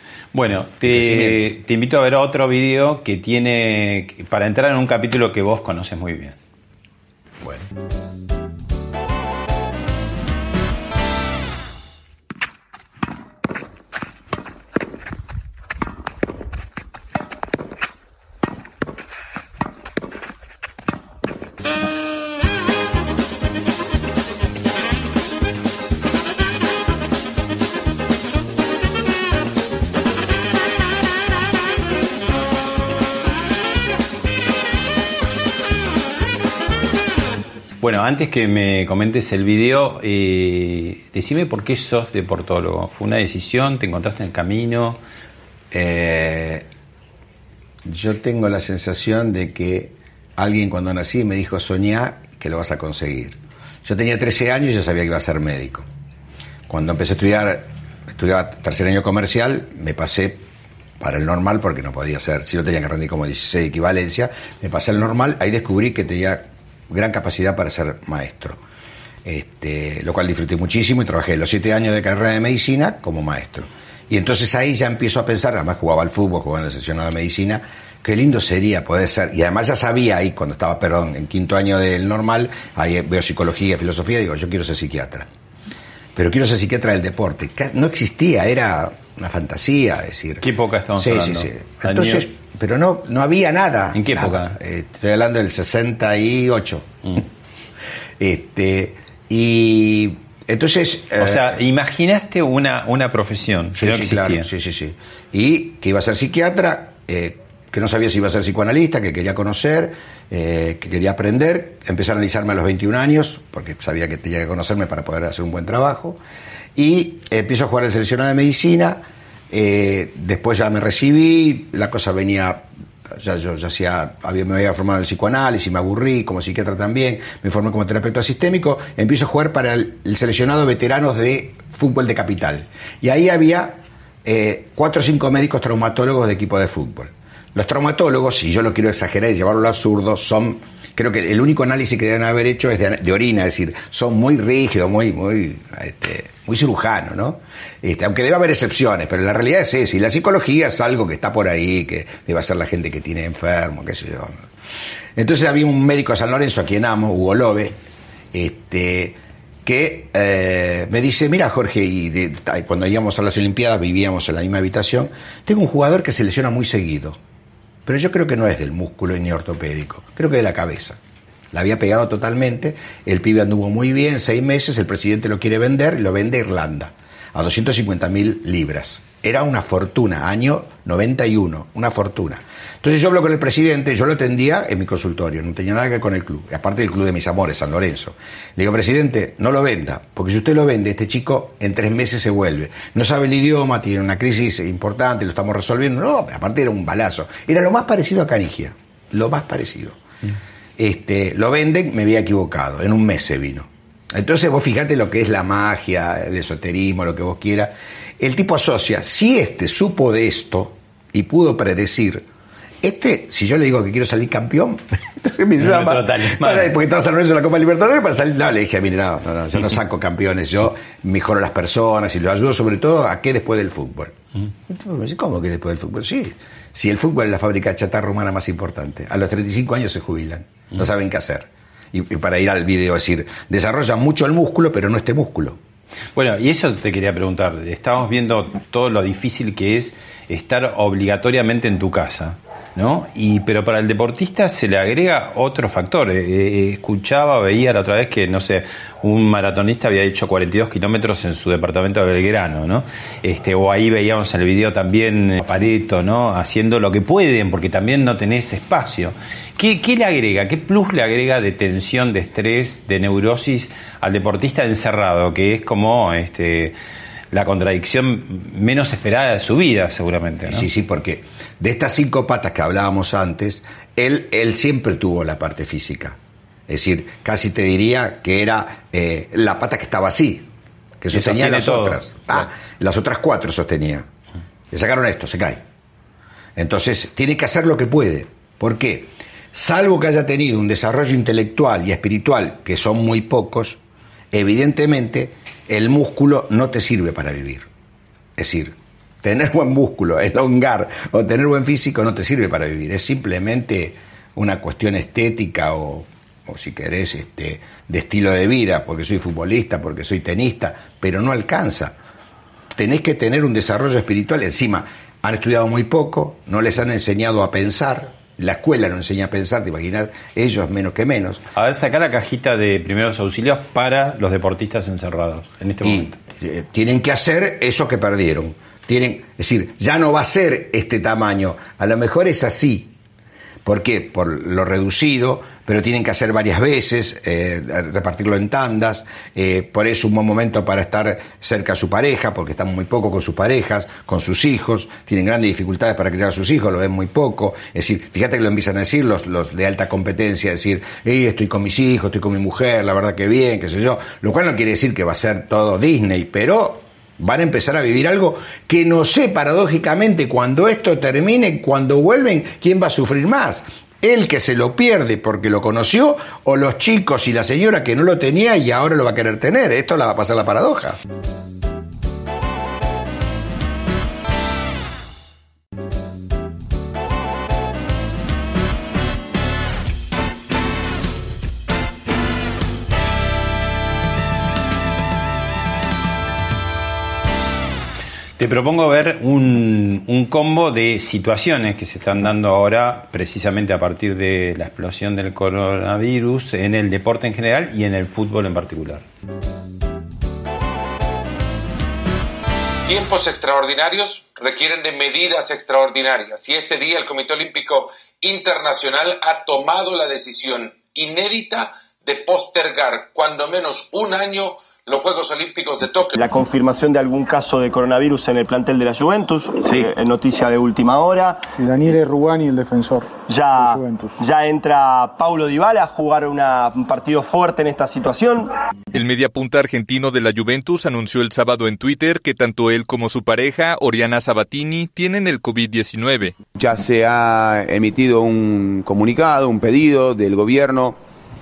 Bueno, te, te invito a ver otro video que tiene, para entrar en un capítulo que vos conoces muy bien. bueno. Antes que me comentes el video, eh, decime por qué sos deportólogo. ¿Fue una decisión? ¿Te encontraste en el camino? Eh, yo tengo la sensación de que alguien cuando nací me dijo soñá que lo vas a conseguir. Yo tenía 13 años y ya sabía que iba a ser médico. Cuando empecé a estudiar, estudiaba tercer año comercial, me pasé para el normal porque no podía ser, si yo tenía que rendir como 16 de equivalencia, me pasé al normal, ahí descubrí que tenía gran capacidad para ser maestro. Este, lo cual disfruté muchísimo y trabajé los siete años de carrera de medicina como maestro. Y entonces ahí ya empiezo a pensar, además jugaba al fútbol, jugaba en la sección de medicina, qué lindo sería poder ser, y además ya sabía ahí, cuando estaba, perdón, en quinto año del normal, ahí veo psicología, filosofía, digo, yo quiero ser psiquiatra. Pero quiero ser psiquiatra del deporte. No existía, era una fantasía, es decir. ¿Qué época estamos sí, hablando? Sí, sí, Años- Entonces, pero no, no había nada. ¿En qué época? Eh, estoy hablando del 68. Mm. Este, y Entonces. O eh, sea, imaginaste una, una profesión que Sí, no sí, claro, sí, sí, sí. Y que iba a ser psiquiatra, eh, que no sabía si iba a ser psicoanalista, que quería conocer, que quería aprender. Empecé a analizarme a los 21 años, porque sabía que tenía que conocerme para poder hacer un buen trabajo. Y empiezo a jugar en seleccionado de medicina. Eh, después ya me recibí, la cosa venía. Ya, yo ya hacía, había, me había formado en el psicoanálisis, me aburrí, como psiquiatra también, me formé como terapeuta sistémico, empiezo a jugar para el, el seleccionado veteranos de fútbol de capital. Y ahí había eh, cuatro o cinco médicos traumatólogos de equipo de fútbol. Los traumatólogos, si yo lo quiero exagerar y llevarlo al absurdo, son, creo que el único análisis que deben haber hecho es de, orina, es decir, son muy rígidos, muy, muy, este, muy cirujanos, ¿no? Este, aunque debe haber excepciones, pero la realidad es esa. Y la psicología es algo que está por ahí, que debe ser la gente que tiene enfermo, qué sé yo. Entonces había un médico de San Lorenzo, a quien amo, Hugo Lobe, este, que eh, me dice, mira Jorge, y cuando íbamos a las Olimpiadas vivíamos en la misma habitación, tengo un jugador que se lesiona muy seguido, pero yo creo que no es del músculo ni ortopédico, creo que de la cabeza. La había pegado totalmente, el pibe anduvo muy bien, seis meses, el presidente lo quiere vender lo vende a Irlanda, a 250 mil libras. Era una fortuna, año 91, una fortuna. Entonces yo hablo con el presidente, yo lo atendía en mi consultorio, no tenía nada que ver con el club, y aparte del club de mis amores, San Lorenzo. Le digo, presidente, no lo venda, porque si usted lo vende, este chico en tres meses se vuelve. No sabe el idioma, tiene una crisis importante, lo estamos resolviendo. No, aparte era un balazo. Era lo más parecido a Canigia, lo más parecido. Este, lo venden, me había equivocado, en un mes se vino. Entonces vos fijate lo que es la magia, el esoterismo, lo que vos quieras. El tipo asocia, si este supo de esto y pudo predecir, este, si yo le digo que quiero salir campeón, entonces me No, llama, para- porque estaba San Lorenzo en la Copa Libertadores para salir. No, le dije, mire, no, no, no, yo no saco campeones, yo mejoro a las personas y lo ayudo sobre todo a qué después del fútbol. Dice, ¿cómo que después del fútbol? Sí, si el fútbol es la fábrica de chatarra humana más importante. A los 35 años se jubilan, no saben qué hacer. Y, para ir al video, decir, desarrollan mucho el músculo, pero no este músculo. Bueno, y eso te quería preguntar. Estamos viendo todo lo difícil que es estar obligatoriamente en tu casa, ¿no? Y pero para el deportista se le agrega otro factor. Eh, eh, escuchaba, veía la otra vez que, no sé, un maratonista había hecho 42 kilómetros en su departamento de Belgrano, ¿no? Este, o ahí veíamos en el video también eh, Pareto, ¿no? Haciendo lo que pueden, porque también no tenés espacio. ¿Qué, qué le agrega, qué plus le agrega de tensión, de estrés, de neurosis al deportista encerrado, que es como este, la contradicción menos esperada de su vida, seguramente? ¿no? Sí, sí, porque de estas cinco patas que hablábamos antes, él, él siempre tuvo la parte física. Es decir, casi te diría que era eh, la pata que estaba así, que sostenía las todo. otras. Ah, las otras cuatro sostenía. Le sacaron esto, se cae. Entonces, tiene que hacer lo que puede. ¿Por qué? Salvo que haya tenido un desarrollo intelectual y espiritual, que son muy pocos, evidentemente el músculo no te sirve para vivir. Es decir, tener buen músculo, elongar o tener buen físico no te sirve para vivir. Es simplemente una cuestión estética o, o si querés, este, de estilo de vida, porque soy futbolista, porque soy tenista, pero no alcanza. Tenés que tener un desarrollo espiritual. Encima, han estudiado muy poco, no les han enseñado a pensar. La escuela no enseña a pensar, te imaginas, ellos menos que menos. A ver, sacar la cajita de primeros auxilios para los deportistas encerrados en este y momento. eh, tienen que hacer eso que perdieron. Tienen, es decir, ya no va a ser este tamaño, a lo mejor es así. ¿Por qué? Por lo reducido, pero tienen que hacer varias veces, eh, repartirlo en tandas, eh, por eso un buen momento para estar cerca a su pareja, porque están muy poco con sus parejas, con sus hijos, tienen grandes dificultades para criar a sus hijos, lo ven muy poco. Es decir, fíjate que lo empiezan a decir los, los de alta competencia, decir, "Ey, estoy con mis hijos, estoy con mi mujer, la verdad que bien, qué sé yo, lo cual no quiere decir que va a ser todo Disney, pero van a empezar a vivir algo que no sé paradójicamente cuando esto termine, cuando vuelven, quién va a sufrir más. El que se lo pierde porque lo conoció o los chicos y la señora que no lo tenía y ahora lo va a querer tener. Esto la va a pasar la paradoja. Te propongo ver un, un combo de situaciones que se están dando ahora precisamente a partir de la explosión del coronavirus en el deporte en general y en el fútbol en particular. Tiempos extraordinarios requieren de medidas extraordinarias y este día el Comité Olímpico Internacional ha tomado la decisión inédita de postergar cuando menos un año los Juegos Olímpicos de Tokio. La confirmación de algún caso de coronavirus en el plantel de la Juventus, Sí. eh, noticia de última hora. Daniele Rugani, el defensor Ya, de Juventus. ya entra Paulo Dybala a jugar una- un partido fuerte en esta situación. El mediapunta argentino de la Juventus anunció el sábado en Twitter que tanto él como su pareja, Oriana Sabatini, tienen el COVID-19. Ya se ha emitido un comunicado, un pedido del gobierno